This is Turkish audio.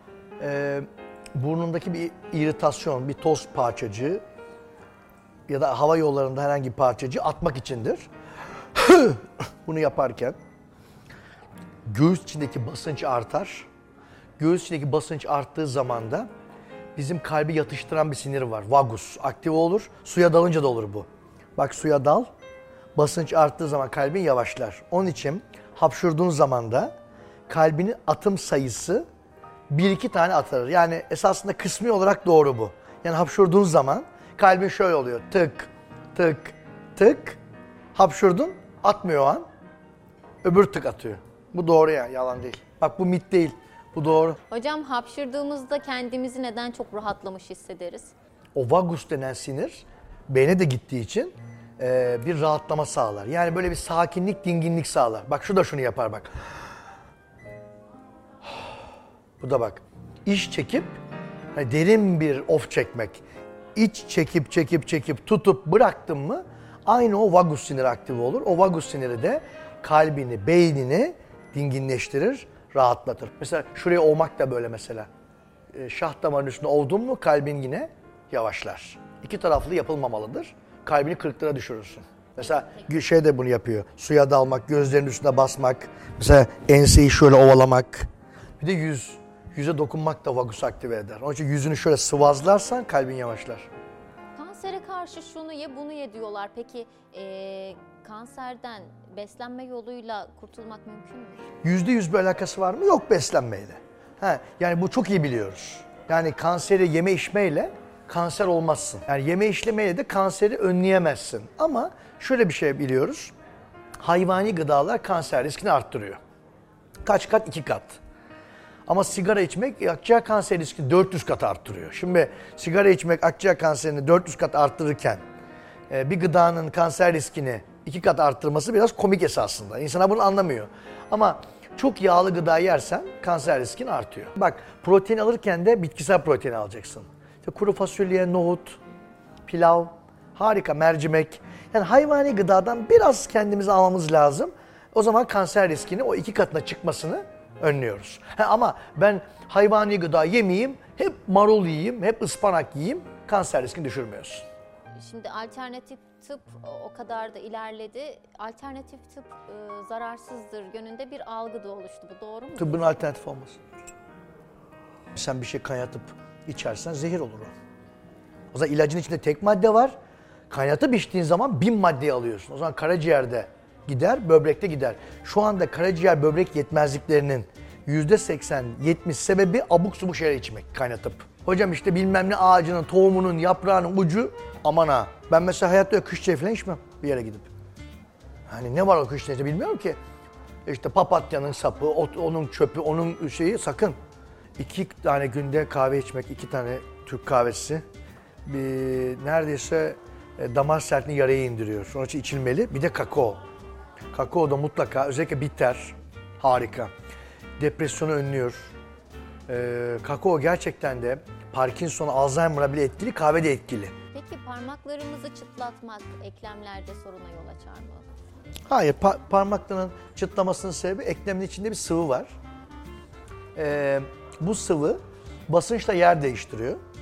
e, burnundaki bir iritasyon, bir toz parçacığı ya da hava yollarında herhangi bir parçacığı atmak içindir. Bunu yaparken göğüs içindeki basınç artar. Göğüs içindeki basınç arttığı zaman da bizim kalbi yatıştıran bir sinir var. Vagus aktif olur. Suya dalınca da olur bu. Bak suya dal. Basınç arttığı zaman kalbin yavaşlar. Onun için hapşurduğun zaman da kalbinin atım sayısı bir iki tane atar. Yani esasında kısmi olarak doğru bu. Yani hapşurduğun zaman kalbin şöyle oluyor. Tık, tık, tık. Hapşurdun, atmıyor o an. Öbür tık atıyor. Bu doğru yani, yalan değil. Bak bu mit değil. Bu doğru. Hocam hapşırdığımızda kendimizi neden çok rahatlamış hissederiz? O vagus denen sinir beyne de gittiği için e, bir rahatlama sağlar. Yani böyle bir sakinlik, dinginlik sağlar. Bak şu da şunu yapar bak. Bu da bak. İş çekip hani derin bir of çekmek. İç çekip çekip çekip tutup bıraktın mı aynı o vagus siniri aktive olur. O vagus siniri de kalbini, beynini dinginleştirir, rahatlatır. Mesela şuraya ovmak da böyle mesela. E, şah damarın üstünde ovdun mu kalbin yine yavaşlar. İki taraflı yapılmamalıdır. Kalbini kırıklara düşürürsün. Mesela şey de bunu yapıyor. Suya dalmak, gözlerin üstüne basmak. Mesela enseyi şöyle ovalamak. Bir de yüz. Yüze dokunmak da vagus aktive eder. Onun için yüzünü şöyle sıvazlarsan kalbin yavaşlar. Karşı şunu ye bunu ye diyorlar. Peki eee, kanserden beslenme yoluyla kurtulmak mümkün mü? Yüzde yüz bir alakası var mı? Yok beslenmeyle. Ha, yani bu çok iyi biliyoruz. Yani kanseri yeme içmeyle kanser olmazsın. Yani yeme içmeyle de kanseri önleyemezsin. Ama şöyle bir şey biliyoruz. Hayvani gıdalar kanser riskini arttırıyor. Kaç kat? İki kat. Ama sigara içmek akciğer kanser riskini 400 kat arttırıyor. Şimdi sigara içmek akciğer kanserini 400 kat arttırırken e, bir gıdanın kanser riskini iki kat arttırması biraz komik esasında. İnsanlar bunu anlamıyor. Ama çok yağlı gıda yersen kanser riskin artıyor. Bak protein alırken de bitkisel protein alacaksın. İşte kuru fasulye, nohut, pilav, harika mercimek. Yani hayvani gıdadan biraz kendimizi almamız lazım. O zaman kanser riskini o iki katına çıkmasını önlüyoruz. Ha, ama ben hayvani gıda yemeyeyim, hep marul yiyeyim, hep ıspanak yiyeyim, kanser riskini düşürmüyorsun. Şimdi alternatif tıp o- kadar da ilerledi. Alternatif tıp e, zararsızdır yönünde bir algı da oluştu. Bu doğru mu? Tıbbın alternatif olmaz. Sen bir şey kaynatıp içersen zehir olur o. O zaman ilacın içinde tek madde var. Kaynatıp içtiğin zaman bin maddeyi alıyorsun. O zaman karaciğerde gider, böbrekte gider. Şu anda karaciğer böbrek yetmezliklerinin yüzde 80-70 sebebi abuk subuk şeyler içmek, kaynatıp. Hocam işte bilmem ne ağacının, tohumunun, yaprağının ucu aman ha. Ben mesela hayatta yok kış çayı falan içmem bir yere gidip. Hani ne var o kış çayı bilmiyorum ki. İşte papatyanın sapı, onun çöpü, onun şeyi sakın. İki tane günde kahve içmek, iki tane Türk kahvesi bir, neredeyse e, damar sertliğini yaraya indiriyor. Onun içilmeli. Bir de kakao. Kakao da mutlaka özellikle bitter. Harika. Depresyonu önlüyor. Ee, kakao gerçekten de Parkinson'a, Alzheimer'a bile etkili, kahve de etkili. Peki parmaklarımızı çıtlatmak eklemlerde soruna yol açar mı? Hayır, pa- parmaklarının çıtlamasının sebebi eklemin içinde bir sıvı var. Ee, bu sıvı basınçla yer değiştiriyor.